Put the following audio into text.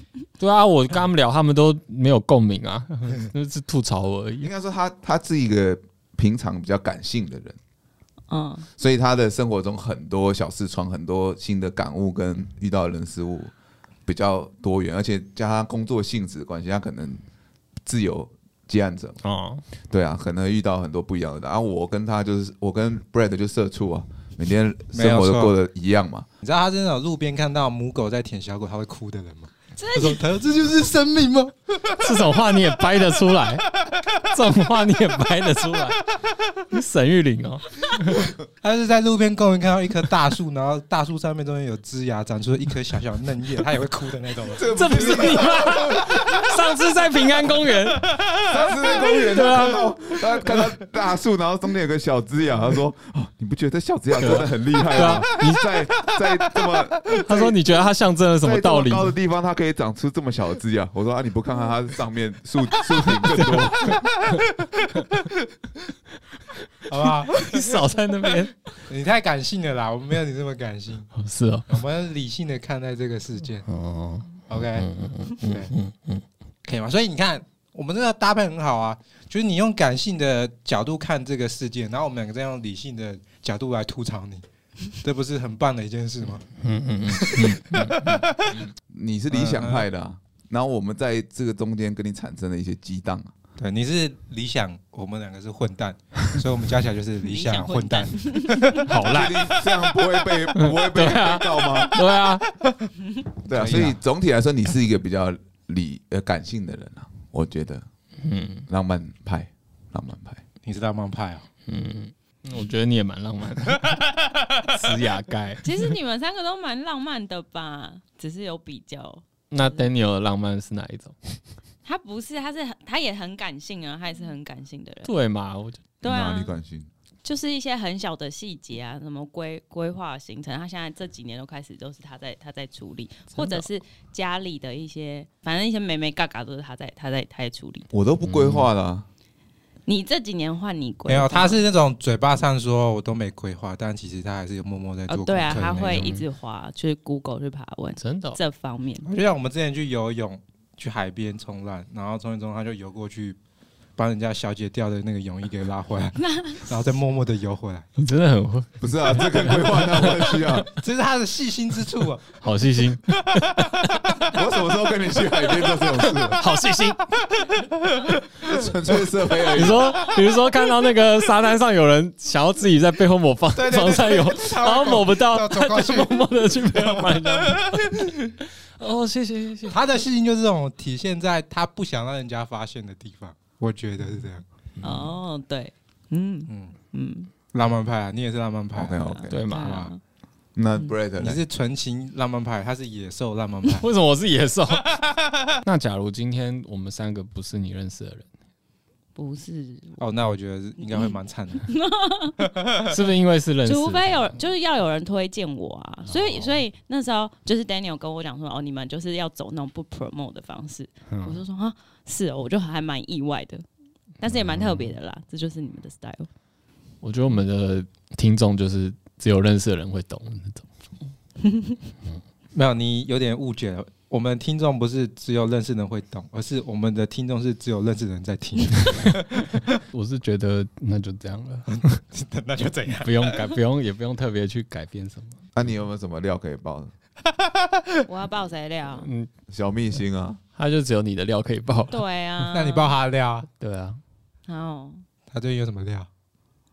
对啊，我跟他们聊，他们都没有共鸣 啊，就是吐槽我而已应。该说他他是一个平常比较感性的人，嗯，所以他的生活中很多小视窗，很多新的感悟跟遇到的人事物比较多元，而且加上工作性质的关系，他可能自由接案者，哦，对啊，可能遇到很多不一样的人。然、后我跟他就是我跟 Brad 就社畜啊，每天生活没有错都过得一样嘛。你知道他是那种路边看到母狗在舔小狗，他会哭的人吗？真他说：“他说这就是生命吗 这种话你也掰得出来，这种话你也掰得出来，你沈玉玲哦，？”他是在路边公园看到一棵大树，然后大树上面中间有枝芽长出一颗小小嫩叶，他也会哭的那种人。这这不是 你吗？上次在平安公园，他是在公园对啊看到他看到大树，然后中间有个小枝芽，他说：“哦，你不觉得小枝芽真的很厉害对吗啊？你在在这么他说你觉得它象征了什么道理在这？高的地方它可以长出这么小的枝芽。我说啊，你不看看它上面树 树顶更多，好不好？你少在那边，你太感性了啦，我们没有你这么感 性， 哦是哦，我们理性的看待这个事件。哦，嗯 OK，对，可以吗？所以你看，我们这个搭配很好啊，就是你用感性的角度看这个事件，然后我们两个再用理性的角度来吐槽你， 这不是很棒的一件事吗？嗯嗯嗯，你是理想派的、 啊，然后我们在这个中间跟你产生了一些激荡、啊。对，你是理想，我们两个是混 蛋，所以我们加起来就是理想混蛋。 好烂，确定这样不会被不会 被被告吗？对啊，可以对啊，啊所以总体来说，你是一个比较理呃感性的人啊，我觉得嗯浪漫派，浪漫派。你是浪漫派啊、嗯，我觉得你也蛮浪 漫的，死牙盖。其实你们三个都蛮浪漫的吧，只是有比较。那 Daniel 的浪漫是哪一种？他不是，他是很他也很感性啊，他也是很感性的人。对嘛，我就对哪啊里，感性？就是一些很小的细节啊，什么规规划行程，他现在这几年都开始都是他在他在处理，的哦或者是家里的一些，反正一些美美嘎嘎都是他在他在他在处理。我都不规划了啊、你这几年换你规划，没有，他是那种嘴巴上说我都没规划，但其实他还是有默默在做哦，功课对的啊，那种、他会一直滑去 Google 去爬文真的哦这方面。就像我们之前去游泳，去海边冲浪，然后冲一冲，他就游过去，把人家小姐掉的那个泳衣给拉回来，然后再默默的游回来，你真的很会，不是啊，这跟规划那关系啊？这是他的细心之处啊！好细心，我什么时候跟你去海边做这种事 了？好细心。这纯粹社会而已你。说，比如说看到那个沙滩上有人想要自己在背后抹防对对对防晒油，他会然后抹不到， 走走过他就去默默的去背后买的。哦，谢谢谢谢。他的细心就是这种体现在他不想让人家发现的地方，我觉得是这样。哦，对，嗯嗯，嗯，浪漫派啊，你也是浪漫派、 OK 啊， OK，对对嘛？。啊，那 Brad 你呢是纯情浪漫派，他是野兽浪漫派为什么我是野 兽？那假如今天我们三个不是你认识的人，不是，哦，那我觉得是应该会蛮惨的。是不是因为是认识的？除非有就是要有人推荐我哦啊，所以所以那时候就是 Daniel 跟我讲说，哦，你们就是要走那种不 promote 的方式，嗯我就说啊，是哦，我就还蛮意外的，但是也蛮特别的嗯啦，这就是你们的 style。我觉得我们的听众就是只有认识的人会懂那种。没有，你有点误解了。我们听众不是只有认识人会懂，而是我们的听众是只有认识人在听。我是觉得那就这样 了，那就这样。不用改，不用也不用特别去改变什么。那啊你有没有什么料可以爆的？我要爆谁料？嗯，小秘星啊，他就只有你的料可以爆。对啊，那你爆他的料啊，对啊，好。他最近有什么料？